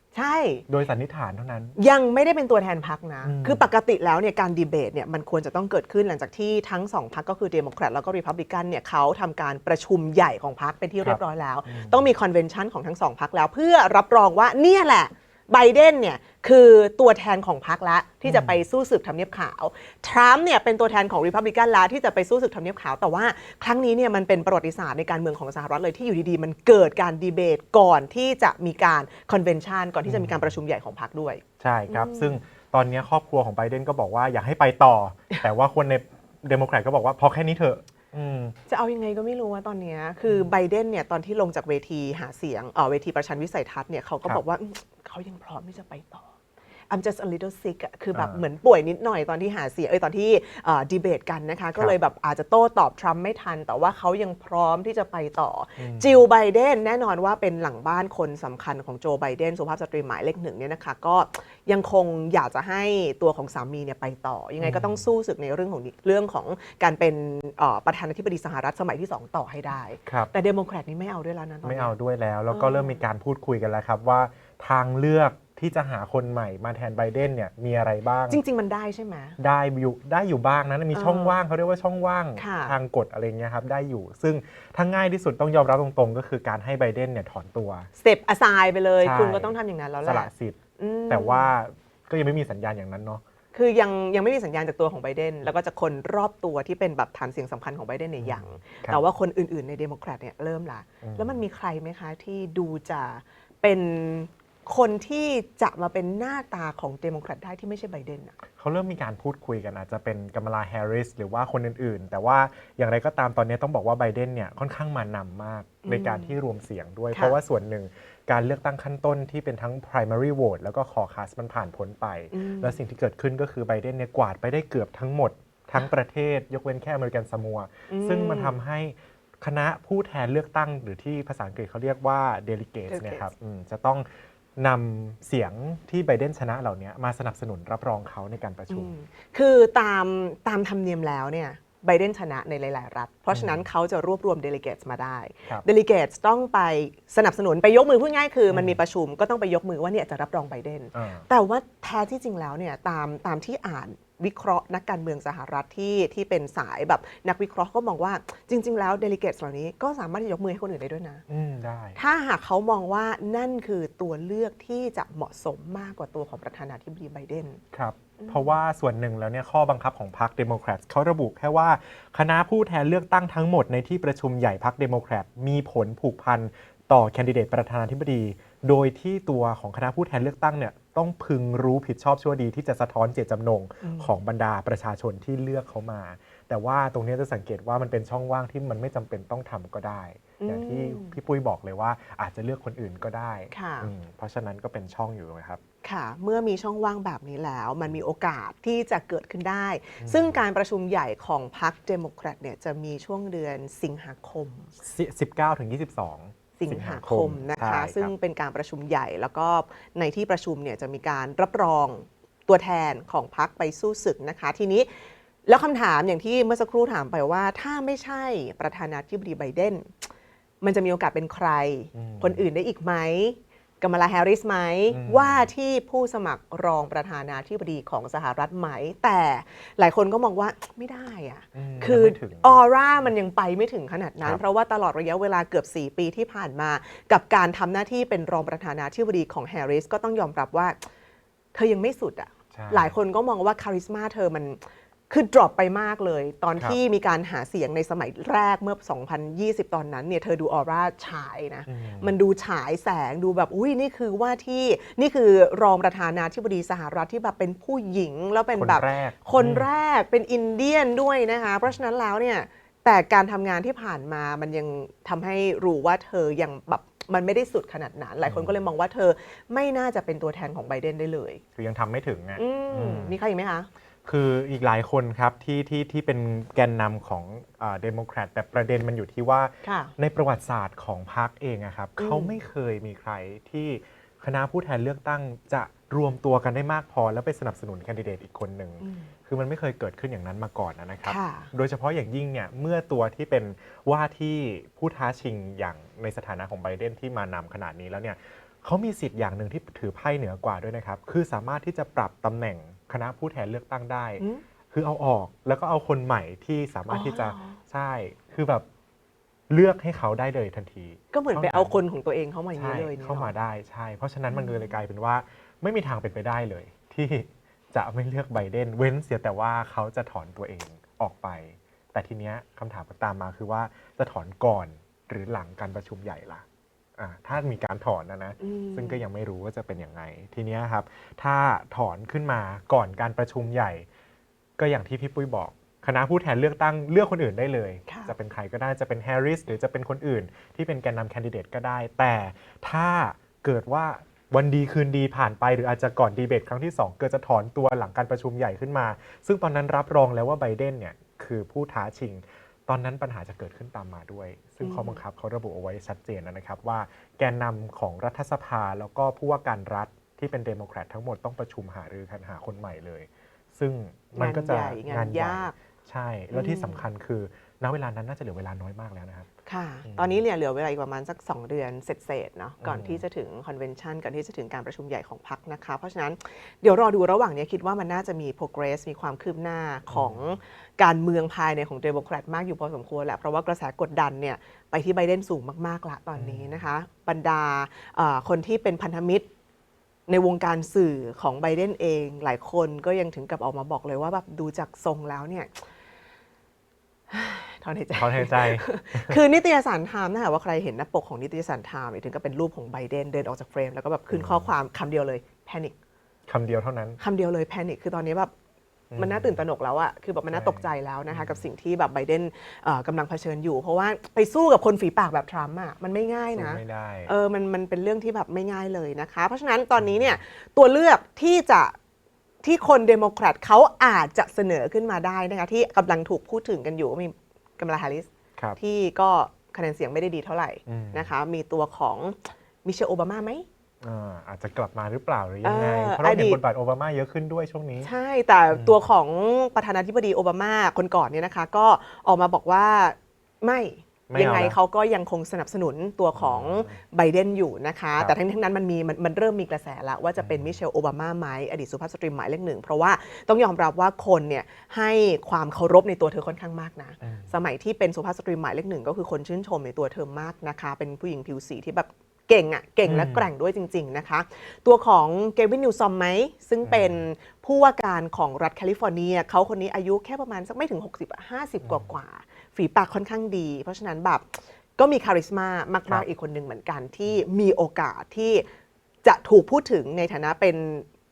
ใช่ โดยสันนิษฐานเท่านั้น ยังไม่ได้เป็นตัวแทนพรรคนะ อืม คือปกติแล้วเนี่ยการดีเบตเนี่ยมันควรจะต้องเกิดขึ้นหลังจากที่ทั้งสองพรรคก็คือเดโมแครตแล้วก็ริพับลิกันเนี่ยเขาทำการประชุมใหญ่ของพรรคเป็นที่เรียบร้อยแล้ว ต้องมีคอนเวนชันของทั้งสองพรรคแล้ว เพื่อรับรองว่าเนี่ยแหละ ไบเดนเนี่ยคือตัวแทนของพรรคละที่จะไปสู้ศึกทำเนียบขาว ทรัมป์เนี่ยเป็นตัวแทนของริพับลิกันละที่จะไปสู้ศึกทำเนียบขาว แต่ว่าครั้งนี้เนี่ยมันเป็นประวัติศาสตร์ในการเมืองของสหรัฐเลยที่อยู่ดีๆ มันเกิดการดีเบตก่อนที่จะมีการคอนเวนชันก่อนที่จะมีการประชุมใหญ่ของพรรคด้วย ใช่ครับ ซึ่งตอนนี้ครอบครัวของไบเดนก็บอกว่าอยากให้ไปต่อ แต่ว่าคนในเดโมแครตก็บอกว่าพอแค่นี้เถอะ จะเอายังไงก็ไม่รู้ว่าตอนเนี้ยคือไบเดนเนี่ยตอนที่ลงจากเวทีหาเสียงเออเวทีประชันวิสัยทัศน์เนี่ยเขาก็ครับบอกว่าอืมเขายังพร้อมที่จะไปต่อ I'm just a little sick อะคือแบบอ่าเหมือนป่วยนิดหน่อยตอนที่หาเสียงเอ้ยตอนที่ดีเบตกันนะคะ ก็เลยแบบอาจจะโต้ตอบทรัมป์ไม่ทัน แต่ว่าเขายังพร้อมที่จะไปต่ออจิลไบเดนแน่นอนว่าเป็นหลังบ้านคนสำคัญของโจไบเดนสุภาพสตรีหมายเลขหนึ่งเนี่ยนะคะ ก็ยังคงอยากจะให้ตัวของสามีเนี่ยไปต่อ ยังไงก็ต้องสู้ศึกในเรื่องของนี้เรื่องของการเป็นเอ่อประธานาธิบดีสหรัฐสมัยที่ 2 ต่อให้ได้ครับแต่เดโมแครตนี่ไม่เอาด้วยแล้วนะตอนไม่นี้ยเอาด้วยแล้ว แล้วก็เออเริ่มมีการพูดคุยกันแล้วครับว่าทางเลือก ที่จะหาคนใหม่มาแทนไบเดนเนี่ยมีอะไรบ้าง จริง ๆ มันได้ใช่ไหม ได้อยู่ได้อยู่บ้างนะมีเออช่องว่างเขาเรียกว่าช่องว่างค่ะ ทางกฎอะไรเงี้ยครับได้อยู่ ซึ่งถ้าง่ายที่สุดต้องยอมรับตรงๆ ก็คือการให้ไบเดนเนี่ยถอนตัว สเต็ปอ s ายไปเลย ใช่ คุณก็ต้องทำอย่างนั้นแล้วแหสละละสิทธิ์ อืมแต่ว่าก็ยังไม่มีสัญญาณอย่างนั้นเนาะคือยังยังไม่มีสัญญาณจากตัวของไบเดน แล้วก็จากคนรอบตัวที่เป็นแบบฐานเสียงสำคัญของไบเดนเนี่ยยัง ครับ แต่ว่าคนอื่น ๆ ในเดโมแครตเนี่ยเริ่มละ อืม แล้วมันมีใครไหมคะที่ดูจะเป็น คนที่จะมาเป็นหน้าตาของเดโมแครตได้ที่ไม่ใช่ไบเดนอะ เขาเริ่มมีการพูดคุยกันอาจจะเป็นกัมลาแฮร์ริสหรือว่าคนอื่นๆ แต่ว่าอย่างไรก็ตามตอนนี้ต้องบอกว่าไบเดนเนี่ยค่อนข้างมานำมากในการที่รวมเสียงด้วย ค่ะ เพราะว่าส่วนหนึ่งการเลือกตั้งขั้นต้นที่เป็นทั้ง primary vote แล้วก็ caucus มันผ่านพ้นไป อืม แล้วสิ่งที่เกิดขึ้นก็คือไบเดนเนี่ยกวาดไปได้เกือบทั้งหมด ทั้งประเทศ ยกเว้นแค่อเมริกันซามัวซึ่งมันทำให้คณะผู้แทนเลือกตั้งหรือที่ภาษาอังกฤษเขาเรียกว่า delegates เนี่ยครับอืมจะต้อง นำเสียงที่ไบเดนชนะเหล่านี้มาสนับสนุนรับรองเขาในการประชุมอืมคือตามตามธรรมเนียมแล้วเนี่ยไบเดนชนะในหลาย ๆ รัฐ เพราะฉะนั้นเขาจะรวบรวมเดลิเกตมาได้ครับเดลิเกตต้องไปสนับสนุนไปยกมือพูดง่ายคือมันมีประชุมก็ต้องไปยกมือว่าเนี่ยจะรับรองไบเดนอ่าแต่ว่าแท้ที่จริงแล้วเนี่ยตามตามที่อ่าน วิเคราะห์นักการเมืองสหรัฐที่ที่เป็นสายแบบนักวิเคราะห์ก็มองว่าจริง ๆ แล้วเดลิเกตเหล่านี้ก็สามารถที่จะยกมือให้คนอื่นได้ด้วยนะอืมได้ ถ้าหากเขามองว่านั่นคือตัวเลือกที่จะเหมาะสมมากกว่าตัวของประธานาธิบดีไบเดนครับ เพราะว่าส่วนหนึ่งแล้วเนี่ยข้อบังคับของพรรคเดโมแครตเขาระบุแค่ว่า คณะผู้แทนเลือกตั้งทั้งหมดในที่ประชุมใหญ่พรรคเดโมแครตมีผลผูกพันต่อแคนดิเดตประธานาธิบดี โดยที่ตัวของคณะผู้แทนเลือกตั้งเนี่ย ต้องพึงรู้ผิดชอบชั่วดีที่จะสะท้อนเจตจำนงของบรรดาประชาชนที่เลือกเขามา แต่ว่าตรงเนี้ยจะสังเกตว่ามันเป็นช่องว่างที่มันไม่จำเป็นต้องทำก็ได้ อย่างที่พี่ปุ้ยบอกเลยว่าอาจจะเลือกคนอื่นก็ได้ค่ะอืมเพราะฉะนั้นก็เป็นช่องอยู่นะครับค่ะ เมื่อมีช่องว่างแบบนี้แล้ว มันมีโอกาสที่จะเกิดขึ้นได้ ซึ่งการประชุมใหญ่ของพรรคเดโมแครตเนี่ยจะมีช่วงเดือนสิงหาคม 19ถึง22 สิงหาคมนะใช่คะรับซึ่งเป็นการประชุมใหญ่แล้วก็ในที่ประชุมเนี่ยจะมีการรับรองตัวแทนของพรรคไปสู้ศึกนะคะ ทีนี้แล้วคำถามอย่างที่เมื่อสักครู่ถามไปว่า ถ้าไม่ใช่ประธานาธิบดีไบเดนมันจะมีโอกาสเป็นใครอืมคนอื่นได้อีกไหม กัมมาลาแฮร์ริสไหมอืม ว่าที่ผู้สมัครรองประธานาธิบดีของสหรัฐไหม แต่หลายคนก็มองว่าไม่ได้อะอืมคือยังไม่ถึง ออร่ามันยังไปไม่ถึงขนาดนั้นครับ เพราะว่าตลอดระยะเวลาเกือบ 4 ปีที่ผ่านมา กับการทำหน้าที่เป็นรองประธานาธิบดีของแฮร์ริสก็ต้องยอมรับว่า เธอยังไม่สุดอะ ใช่ หลายคนก็มองว่าคาริสมาเธอมัน คือ drop ไปมากเลย ตอนครับ ที่มีการหาเสียงในสมัยแรกเมื่อ 2020 ตอนนั้นเนี่ยเธอดูออร่าฉายนะ อืม มันดูฉายแสงดูแบบอุ้ยนี่คือว่าที่นี่คือรองประธานาธิบดีสหรัฐที่แบบเป็นผู้หญิงแล้วเป็นคนแบบ แรกคนแรกเป็นอินเดียนด้วยนะคะ เพราะฉะนั้นแล้วเนี่ย แต่การทำงานที่ผ่านมามันยังทำให้รู้ว่าเธอยังแบบมันไม่ได้สุดขนาดนั้น หลายคนก็เลยมองว่าเธอไม่น่าจะเป็นตัวแทนของไบเดนได้เลย คือยังทำไม่ถึงไงอืมอืม มีใครอีกไหมคะ คืออีกหลายคนครับที่ที่ที่เป็นแกนนำของเดโมแครตแต่ประเด็นมันอยู่ที่ว่าค่ะในประวัติศาสตร์ของพรรคเองอะครับอืมเขาไม่เคยมีใครที่คณะผู้แทนเลือกตั้งจะรวมตัวกันได้มากพอ แล้วไปสนับสนุนแคนดิเดตอีกคนหนึ่ง อืม คือมันไม่เคยเกิดขึ้นอย่างนั้นมาก่อนนะครับ ค่ะ โดยเฉพาะอย่างยิ่งเนี่ยเมื่อตัวที่เป็นว่าที่ผู้ท้าชิงอย่างในสถานะของไบเดนที่มานำขนาดนี้แล้วเนี่ยเขามีสิทธิ์อย่างหนึ่งที่ถือไพ่เหนือกว่าด้วยนะครับ คือสามารถที่จะปรับตำแหน่ง คณะผู้แทนเลือกตั้งได้ อืม คือเอาออกแล้วก็เอาคนใหม่ที่สามารถที่จะอ๋อใช่คือแบบเลือกให้เขาได้เลยทันทีก็เหมือนไปเอาคนของตัวเองเข้ามาอย่างใช่นี้เลยนี่เข้ามาหรอได้ใช่ เพราะฉะนั้นมันอืมเลยกลายเป็นว่า ไม่มีทางเป็นไปได้เลย ที่จะไม่เลือกไบเดนเว้นเสียแต่ว่าเขาจะถอนตัวเองออกไป แต่ทีเนี้ยคำถามก็ตามมาคือว่าจะถอนก่อนหรือหลังการประชุมใหญ่ล่ะ อ่าถ้ามีการถอนนะนะ อืมซึ่งก็ยังไม่รู้ว่าจะเป็นยังไง ทีเนี้ยครับ ถ้าถอนขึ้นมาก่อนการประชุมใหญ่ ก็อย่างที่พี่ปุ้ยบอก คณะผู้แทนเลือกตั้งเลือกคนอื่นได้เลย ค่ะ จะเป็นใครก็ได้จะเป็นแฮร์ริสหรือจะเป็นคนอื่น ที่เป็นแกนนำแคนดิเดตก็ได้ แต่ถ้าเกิดว่าวันดีคืนดีผ่านไปหรืออาจจะก่อนดีเบตครั้งที่ 2 เกิดจะถอนตัวหลังการประชุมใหญ่ขึ้นมา ซึ่งตอนนั้นรับรองแล้วว่าไบเดนเนี่ยคือผู้ท้าชิง ตอนนั้นปัญหาจะเกิดขึ้นตามมาด้วย ซึ่งอืมข้อบังคับเขาระบุเอาไว้ชัดเจนนะครับว่าแกนนำของรัฐสภาแล้วก็ผู้ว่าการรัฐที่เป็นเดโมแครตทั้งหมดต้องประชุมหารือกันหาคนใหม่เลย ซึ่งมันก็จะงานใหญ่งานยาก ใช่ แล้วที่อืมสำคัญคือณเวลานั้นน่าจะเหลือเวลาน้อยมากแล้วนะครับ ค่ะอืมตอนนี้เนี่ยเหลือเวลาอีกประมาณสัก 2 เดือนเสร็จๆเนาะก่อนอืมที่จะถึงคอนเวนชันก่อนที่จะถึงการประชุมใหญ่ของพรรคนะคะ เพราะฉะนั้นเดี๋ยวรอดูระหว่างเนี้ยคิดว่ามันน่าจะมี progress มีความคืบหน้าของการเมืองภายในของเดโมแครตมากอยู่พอสมควรแหละ เพราะว่ากระแสกดดันเนี่ยไปที่ไบเดนสูงมากๆละตอนนี้นะคะ บรรดาเอ่อคนที่เป็นพันธมิตรในวงการสื่อของไบเดนเอง หลายคนก็ยังถึงกับออกมาบอกเลยว่าแบบดูจากทรงแล้วเนี่ย ถอนหายใจเขาหายใจ คือนิตยสารไทม์นะคะว่าใครเห็นหน้าปกของนิตยสารไทม์เนี่ยถึงกับเป็นรูปของไบเดนเดินออกจากเฟรม แล้วก็แบบขึ้นข้อความคำเดียวเลยแพนิคคำเดียวเท่านั้นคำเดียวเลยแพนิคคือตอนนี้แบบอืมมันน่าตื่นตระหนกแล้วอะคือแบบมันน่าใช่ตกใจแล้วนะคะกับสิ่งที่แบบไบเดนเอ่อกำลังเผชิญอยู่ เพราะว่าไปสู้กับคนฝีปากแบบทรัมป์อะมันไม่ง่ายนะสู้ไม่ได้เออมันมันเป็นเรื่องที่แบบไม่ง่ายเลยนะคะ เพราะฉะนั้นตอนนี้เนี่ยตัวเลือกที่จะที่คนเดโมแครตเขาอาจจะเสนอขึ้นมาได้นะคะที่กำลังถูกพูดถึงกันอยู่ก็มี กัมลาแฮร์ริสครับ ที่ก็คะแนนเสียงไม่ได้ดีเท่าไหร่อืม นะคะ มีตัวของมิเชลโอบามาไหม อ่าอาจจะกลับมาหรือเปล่าหรือยังไง เออเพราะเราเห็อนดีต บทบาทโอบามาเยอะขึ้นด้วยช่วงนี้ ใช่แต่ตัวของประธานาธิบดีโอบามาคนก่อนเนี่ยนะคะ ก็ออกมาบอกว่าไม่ไม่เอา ยังไงแล้วเขาก็ยังคงสนับสนุนตัวของไบเดนอยู่นะคะครับแต่ทั้งนี้ทั้งนั้นมันมีมันมันเริ่มมีกระแสแล้วว่าจะเป็นมิเชลโอบามาไหมอดีตสุภาพสตรีหมายเลขหนึ่ง เพราะว่าต้องยอมรับว่าคนเนี่ยให้ความเคารพในตัวเธอค่อนข้างมากนะอืมสมัยที่เป็นสุภาพสตรีหมายเลขหนึ่งก็คือคนชื่นชมในตัวเธอมากนะคะ เป็นผู้หญิงผิวสีที่แบบเก่งอะ่ะเก่งและอืมแกร่งด้วยจริง ๆนะคะ ตัวของเกวินนิวซอมไหม ซึ่งเป็นผู้ว่าการของรัฐแคลิฟอร์เนียเขาคนนี้อายุแค่ประมาณสักไม่ถึง 60อะ50 กว่ากว่าๆ ฝีปากค่อนข้างดี เพราะฉะนั้นแบบก็มีคาริสมามาก ๆ อีกคนหนึ่งเหมือนกันที่มีโอกาสที่จะถูกพูดถึงในฐานะเป็น